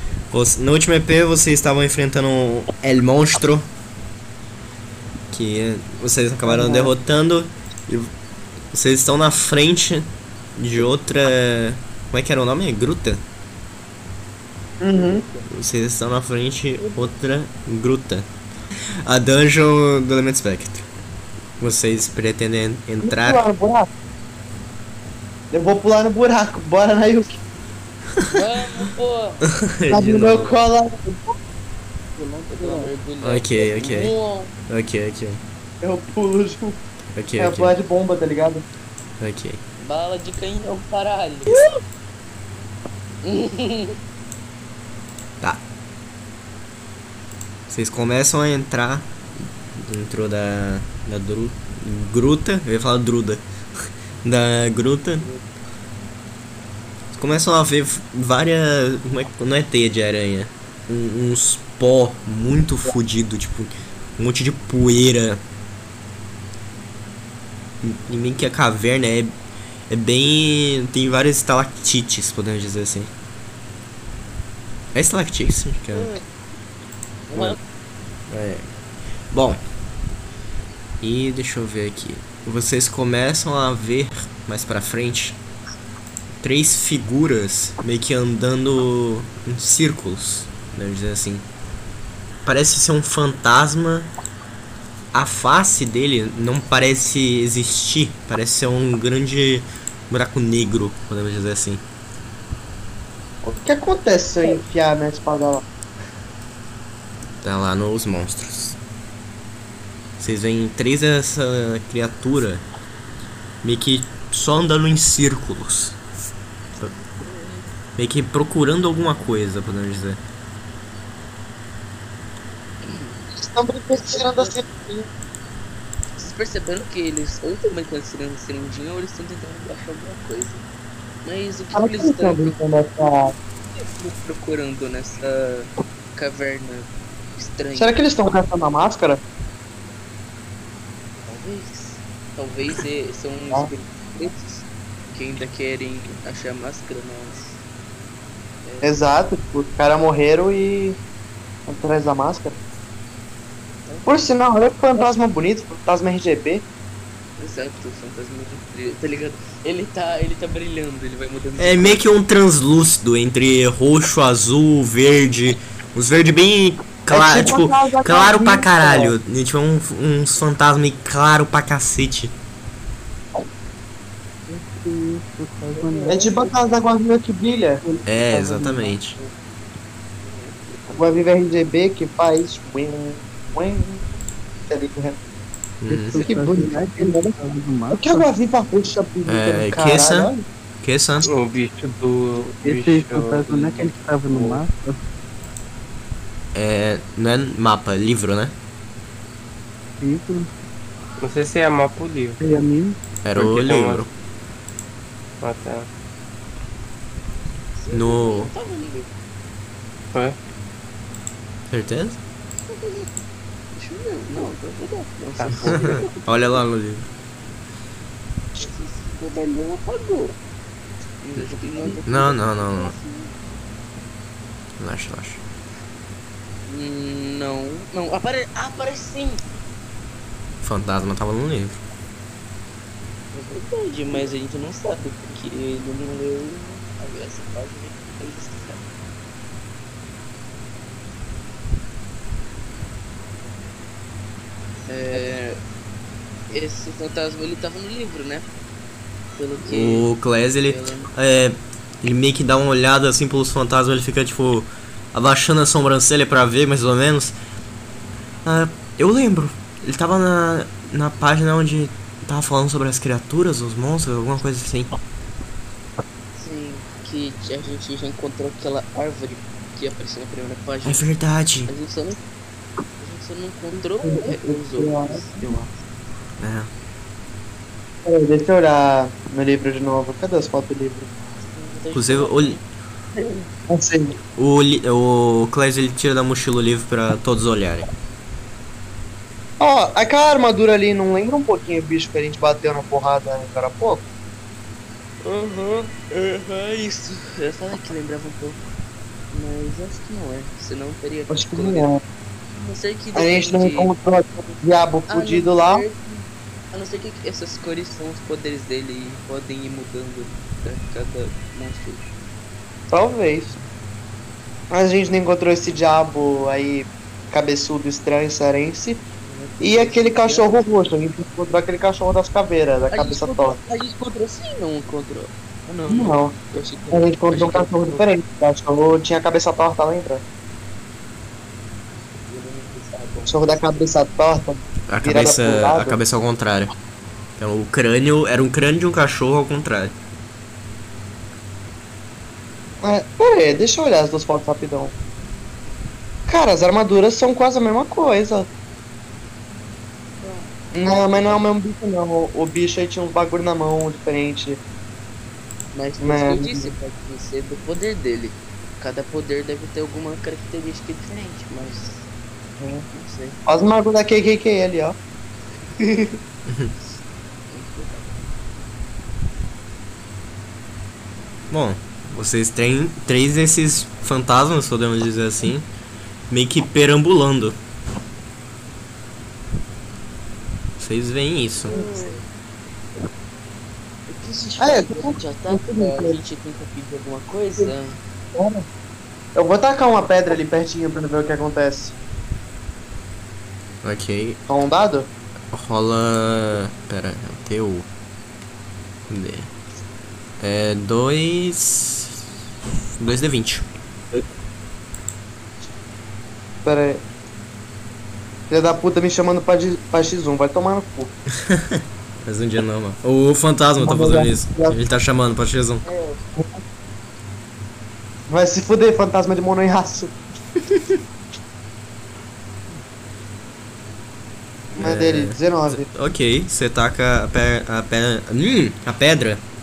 você- no último EP vocês estavam enfrentando um El Monstro. Que vocês acabaram Uhum. derrotando. E vocês estão na frente de outra. Como é que era o nome? Gruta? Uhum. Vocês estão na frente outra gruta. A dungeon do Element Spectre. Vocês pretendem entrar. Eu vou pular no buraco, bora na Yuki. Vamos, pô. Tá no meu colo. Ok, ok. Ok, ok. Eu pulo junto. Ok, É ok. pular de bomba, tá ligado? Ok. Bala de canhão, caralho. Tá. Vocês começam a entrar dentro da, da dru, gruta. Eu ia falar druda. Da gruta. Começam a ver várias. Não é, não é teia de aranha. Um- uns pó muito fudido, tipo, um monte de poeira. E bem que a caverna é, é bem. tem várias estalactites, podemos dizer assim. É estalactites? Que é- Mano, é. Bom. E deixa eu ver aqui. Vocês começam a ver mais pra frente três figuras meio que andando em círculos, vamos dizer assim. Parece ser um fantasma. A face dele não parece existir, parece ser um grande buraco negro, podemos dizer assim. O que acontece se eu enfiar minha espada lá? Tá lá nos monstros. Vocês veem três dessa criatura meio que só andando em círculos. Meio que procurando alguma coisa, podemos dizer. Estão brincando tirando assim. vocês perceberam que eles ou estão brincando de seringuinha ou eles estão tentando achar alguma coisa. Mas o que, que eles estão brincando essa. procurando nessa caverna estranha? Será que eles estão caçando a máscara? Talvez. Talvez são Ah. espíritos pretos que ainda querem achar a máscara, mas. Exato, tipo, os caras morreram e. atrás da máscara. Por sinal, olha que fantasma bonito, fantasma RGB. Exato, o fantasma tá ligado? Ele tá, ele tá brilhando, ele vai mudando É meio que um translúcido entre roxo, azul, verde. Os verdes bem claro, É tipo tipo, claro pra caralho. E, Tipo, um, uns fantasmas claro pra cacete. É tipo aquelas águas vivas que brilha. É, exatamente. Água viva RGB que faz. Tá. Uhum. Que bonito. O que água viva roxa bonita É, do que essa-. Que Sam? O bicho do. Esse bicho é aquele que tava no mapa? É. Não é mapa, é livro, né? Livro, Não sei se é mapa ou livro. e a mim. Era o Porque uma- livro. Ah, tá. No. Vendo? Foi? Certeza? Deixa eu ver. Não, tá Olha lá no livro. o não não, não, não. Relaxa, relaxa. Não, não. Apare... Ah, aparece sim. Fantasma tava no livro. É verdade, mas a gente não sabe, porque ele não leu a- essa página. É, esse fantasma ele tava no livro, né? Pelo que. O Claes, ele. pelo- É. Ele meio que dá uma olhada assim pelos fantasmas, ele fica tipo. Abaixando a sobrancelha pra ver mais ou menos. Ah, eu lembro. Ele tava na, na página onde tava falando sobre as criaturas, os monstros, alguma coisa assim. Sim, que a gente já encontrou aquela árvore que apareceu na primeira É página. verdade. A gente só não. A gente só não encontrou é, os outros. Eu acho. É. Peraí, Deixa eu olhar no livro de novo. Cadê as fotos do livro? Inclusive, o, li- Não sei. o, o Claes ele tira da mochila o livro pra todos olharem. Ó, aquela armadura ali não lembra um pouquinho o bicho que a gente bateu na porrada agora há pouco? Aham, aham, isso. Eu ia falar que lembrava um pouco. Mas acho que não é. Senão teria. Acho que não é. A não ser que A gente não encontrou aquele diabo fudido lá. A não ser que essas cores são os poderes dele e podem ir mudando pra cada monstro. Talvez. Mas a gente não encontrou esse diabo aí, cabeçudo, estranho, cearense. E aquele cachorro roxo. A gente encontrou aquele cachorro das caveiras, da A cabeça torta. a gente encontrou sim, não encontrou? Ah, não. Não, achei que- a gente encontrou um que cachorro encontrou. diferente. O cachorro tinha a cabeça torta, lembra? O cachorro da cabeça torta. A cabeça, a cabeça ao contrário. Então o crânio era um crânio de um cachorro ao contrário. É, pera aí, deixa eu olhar as duas fotos rapidão. Cara, as armaduras são quase a mesma coisa. Não, mas não é o mesmo bicho não. O- bicho aí tinha uns bagulho na mão diferente. Mas isso que eu disse, pode ser do poder dele. Cada poder deve ter alguma característica diferente, mas. Não sei. Olha os bagulho da KKK ali, ó. Bom, vocês têm três desses fantasmas, podemos dizer assim, meio que perambulando. Vocês veem isso. Gente Ah, é, a gente tenta pedir alguma coisa? Eu vou tacar uma pedra ali pertinho pra ver o que acontece. Ok. Rola um dado? Rola. Pera, é o teu. Cadê? É. Dois. Dois D20. Pera aí. Filha da puta me chamando pra, de- pra X1, vai tomar no cu. Mas um dia não, mano. O fantasma tá fazendo isso. Ele tá chamando pra X1. Vai se fuder, fantasma de monoiaço. Mas É. dele, 19. Ok, você taca a, pe a, pe hum, a pedra